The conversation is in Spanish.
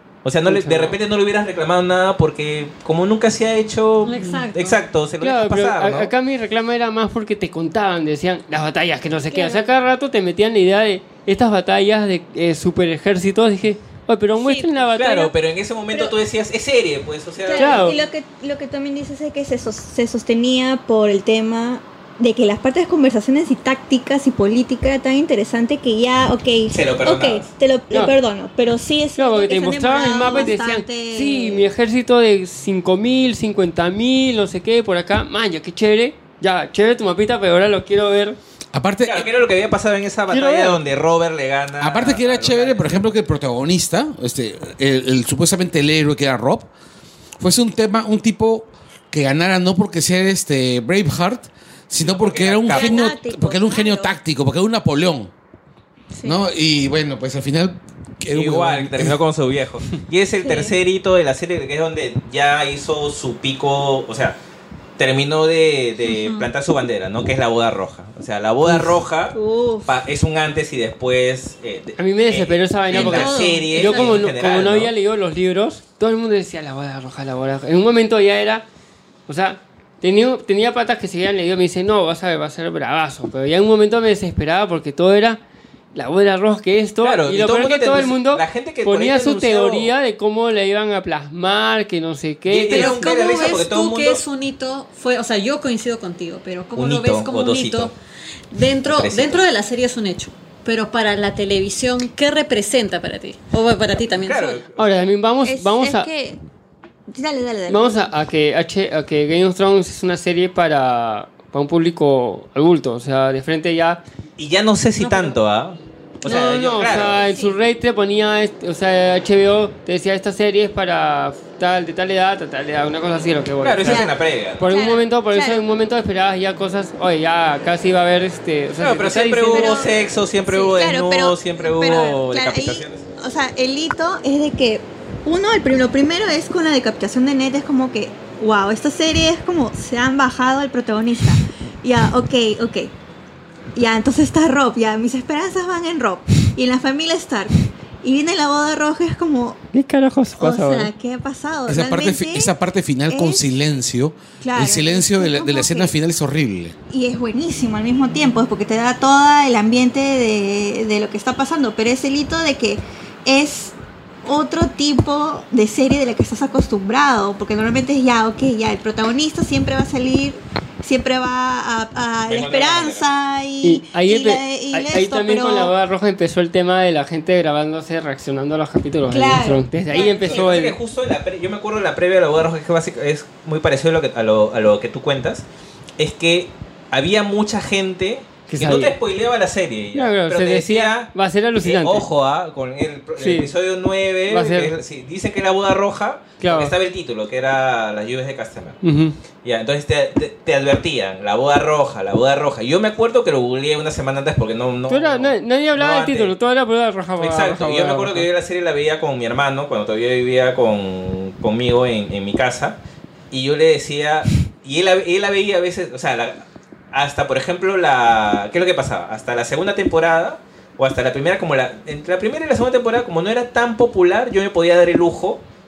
O sea, no le- de Pucha, no. repente no le hubieras reclamado nada porque como nunca se ha hecho... mm, Exacto. Exacto, se lo Claro, dejas pero pasar, a- ¿no? acá mi reclamo era más porque te contaban, decían las batallas que no sé qué. O sea, cada rato te metían la idea de estas batallas de eh, super ejércitos. Dije, oye, pero muestren la batalla. Claro, pero en ese momento Pero- tú decías, es serie, pues, o sea... Claro. Y lo que, lo que también dices es que se, sos- se sostenía por el tema de que las partes de conversaciones y tácticas y política era tan interesante que ya, ok, Se lo ok, perdonabas. te lo, lo Claro. perdono, pero sí es Claro, porque que te se han mostraban el demorado mapa y te decían, bastante. sí, mi ejército de 5.000, 50.000, no sé qué, por acá. Man, ya qué chévere. Ya, chévere tu mapita, pero ahora lo quiero ver. Aparte, eh, Claro, que era lo que había pasado en esa Quiero batalla ver. donde Robert le gana... Aparte que a era los chévere, Lannister. por ejemplo, que el protagonista, este, el, el supuestamente el héroe que era Rob, fuese un tema, un tipo que ganara no porque sea este Braveheart, sino porque era un táctico. genio, Fanático, porque era un genio claro. táctico, porque era un Napoleón, Sí. ¿no? Y bueno, pues al final quedó muy Igual, bueno. terminó con su viejo. Y es el tercer hito de la serie, que es donde ya hizo su pico, o sea, terminó de, de plantar su bandera, ¿no? Que es la boda roja. O sea, la boda roja Uf. pa- es un antes y después. eh, de- A mí me eh, desesperó esa vaina en porque la serie yo y como, en no, general, como ¿no? no había leído los libros, todo el mundo decía la boda roja, la boda roja. En un momento ya era, o sea, tenía, tenía patas que si habían leído me dicen, no, vas a ver, va a ser bravazo. Pero ya en un momento me desesperaba porque todo era la boda roja que esto. Claro, y lo peor es que te- todo el mundo la gente que por ahí ponía te su anunció- teoría de cómo la iban a plasmar, que no sé Y- qué. y que- era Pero un ¿cómo cara de risa ves porque todo el tú que mundo- es un hito? Fue, o sea, yo coincido contigo, pero ¿cómo Un lo hito ves como o un dos hito? hitos. Dentro, Tres hitos. dentro de la serie es un hecho, pero para la televisión, ¿qué representa para ti? O bueno, para ti también. Claro, Sol. Ahora, también vamos, Es- vamos es a... que- Dale, dale, dale. Vamos a, a que H- a que Game of Thrones es una serie para, para un público adulto, o sea, de frente ya. Y ya no sé si No, pero- tanto, ¿ah? O sea, no, no, yo- no, claro, o sea, en su rate te ponía, este- o sea, HBO te decía esta serie es para tal, de tal edad, a tal edad, una cosa así, lo que bueno. claro, o sea, eso es en la previa. por un Claro, momento, por eso claro. en un momento esperabas ya cosas, oye, ya casi va a haber este. O sea, Claro, pero si te está siempre hubo diciendo- Pero- sexo, siempre Sí, hubo claro, desnudos, pero- siempre pero, hubo claro, ahí- decapitaciones. o sea, el hito es de que uno, el prim- lo primero es con la decapitación de Ned, es como que, wow, esta serie es como se han bajado al protagonista. Ya, ok, ok. Ya, entonces está Rob, ya, mis esperanzas van en Rob. Y en la familia Stark. Y viene la boda roja, es como, ¿Qué carajos o pasa sea, ahora? ¿qué ha pasado? Esa parte, fi- Realmente- esa parte final con es- silencio, Claro, el silencio de la, de la es como escena que- final es horrible. Y es buenísimo al mismo tiempo, es porque te da todo el ambiente de, de lo que está pasando, pero es el hito de que es otro tipo de serie de la que estás acostumbrado, porque normalmente es ya, ok, ya, el protagonista siempre va a salir, siempre va a, a la Encontrar esperanza y, Y ahí, y empe- la- y ahí- esto, ahí también pero con la boda roja empezó el tema de la gente grabándose, reaccionando a los capítulos de Game of Claro. Thrones. Desde ahí Claro, empezó Lo que el. pasa es que justo en la pre- yo me acuerdo en la previa de la boda roja, que básica- es muy parecido a lo, que, a, lo, a lo que tú cuentas, es que había mucha gente Que que, no sabía. te spoileaba la serie, ya, Claro, claro, pero se te decía, va a ser alucinante. eh, ojo, ah, con el, pro- el Sí. episodio 9, Va a ser- que es- sí, dice que era boda roja, Claro. porque estaba el título, que era Las lluvias de Castamar. Ujú. Ya, entonces te, te, te advertían, la boda roja, la boda roja. Yo me acuerdo que lo googleé una semana antes porque no... no Tú era- no- na- nadie hablaba no del antes. título, todo era por la roja. boda Exacto, roja, yo me boda acuerdo roja. que yo la serie la veía con mi hermano cuando todavía vivía con, conmigo en, en mi casa y yo le decía, y él, la- él la veía a veces, o sea, la- hasta por ejemplo la, ¿qué es lo que pasaba? Hasta la segunda temporada o hasta la primera, como la, entre la primera y la segunda temporada, como no era tan popular, yo me podía dar el lujo